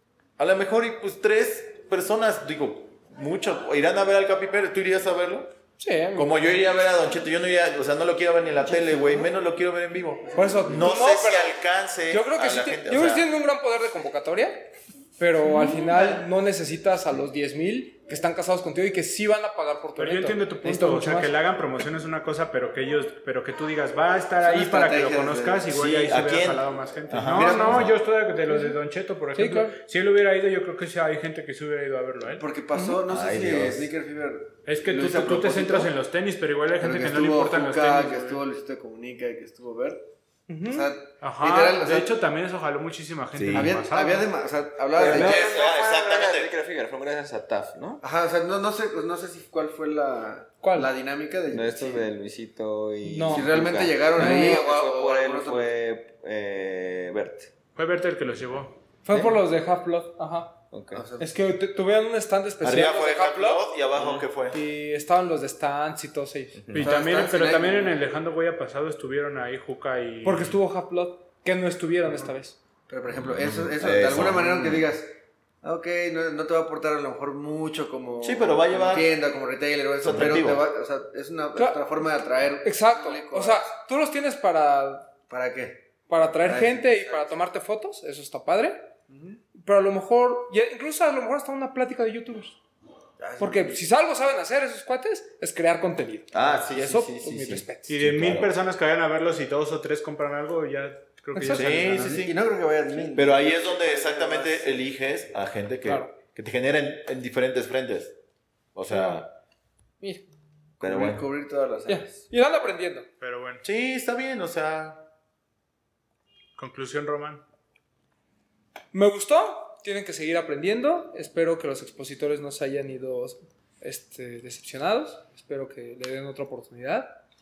a lo mejor y, pues tres personas, digo, mucho, irán a ver al Capi Pérez, ¿tú irías a verlo? Sí, a mí- Como yo iría a ver a Don Cheto, yo no iría, o sea, no lo quiero ver ni en la tele, güey, menos lo quiero ver en vivo. Por eso, no, No, sé pero- si alcance. Yo creo que a sí, la ti- gente, o yo creo que sea, tienen un gran poder de convocatoria, pero al final no necesitas a los 10 mil que están casados contigo y que sí van a pagar por tu Pero yo evento. entiendo tu Necesitas punto, o mucho sea, más. que le hagan promoción es una cosa, pero que ellos, pero que tú digas, va a estar Son ahí para que lo estrategias de- conozcas, igual Sí, y ahí ¿a se hubiera quién? jalado más gente. Ajá. No, Mira, no, yo estoy de, de los de Don Cheto, por Sí, ejemplo. claro. Si él hubiera ido, yo creo que sí hay gente que sí hubiera ido a verlo a él. Porque pasó, no sé Ay, si Dios. Sneaker Fever. Es que lo tú, hice a tú- tú te propósito, centras en los tenis, pero igual hay pero gente que, no le estuvo importan los Tuca, tenis. Que güey. estuvo Luisito Comunica, que estuvo Bert. Ujú. O sea, Ajá, literal, o de sea, hecho también eso jaló muchísima gente. Sí. en el había, pasado. había dema- o sea, hablabas Pero de no- Jeff. Ah, exactamente. Fueron gracias a TAF, ¿no? Ajá, o sea, no, no sé, pues, no sé si cuál fue la, ¿Cuál? la dinámica de, De estos de Luisito y. No. si realmente Tuca. llegaron No, ahí que o, fue o por él, algún otro. fue eh, Bert. Fue Berta el que los llevó. Fue ¿Eh? por los de Half Blood, ajá. Ok. O sea, Es que tu- tuvieron un stand especial Arriba los fue de Half Blood Half-Blood y abajo, ¿qué fue? y estaban los de stands y todos ellos. Y Ajá, también, está pero sin también aire. en el Dejando Huella pasado estuvieron ahí Juca y... Porque estuvo Half Blood, que no estuvieron esta vez. pero por ejemplo, eso, eso, Eso. de alguna manera que digas, ah, ok, no, no te va a aportar a lo mejor mucho como, Sí, pero va a como llevar- tienda, como retailer o eso, Su pero te atractivo. va, o sea, es una Claro. otra forma de atraer. Exacto. público. O sea, tú los tienes para, ¿Para qué? para atraer Ay, gente y exacto. para tomarte fotos, eso está padre. Ujú. Pero a lo mejor, y incluso a lo mejor hasta una plática de youtubers. Ah, sí. Porque si algo saben hacer esos cuates es crear contenido. Ah, sí, y sí, eso, sí, sí, pues, mis sí. respetos. Y de Sí, mil claro. personas que vayan a verlos y dos o tres compran algo, ya creo que ya Exacto. salen Sí, ganando. sí, sí. Y no creo que vaya bien. Pero ahí es donde exactamente eliges a gente que, Claro. que te generen en diferentes frentes. O sea, Mira, pero cubrir, bueno. cubrir todas las ya. áreas. Y van aprendiendo. Pero bueno, Sí, está bien, o sea. conclusión, Román. Me gustó, tienen que seguir aprendiendo. Espero que los expositores no se hayan ido este, decepcionados. Espero que le den otra oportunidad.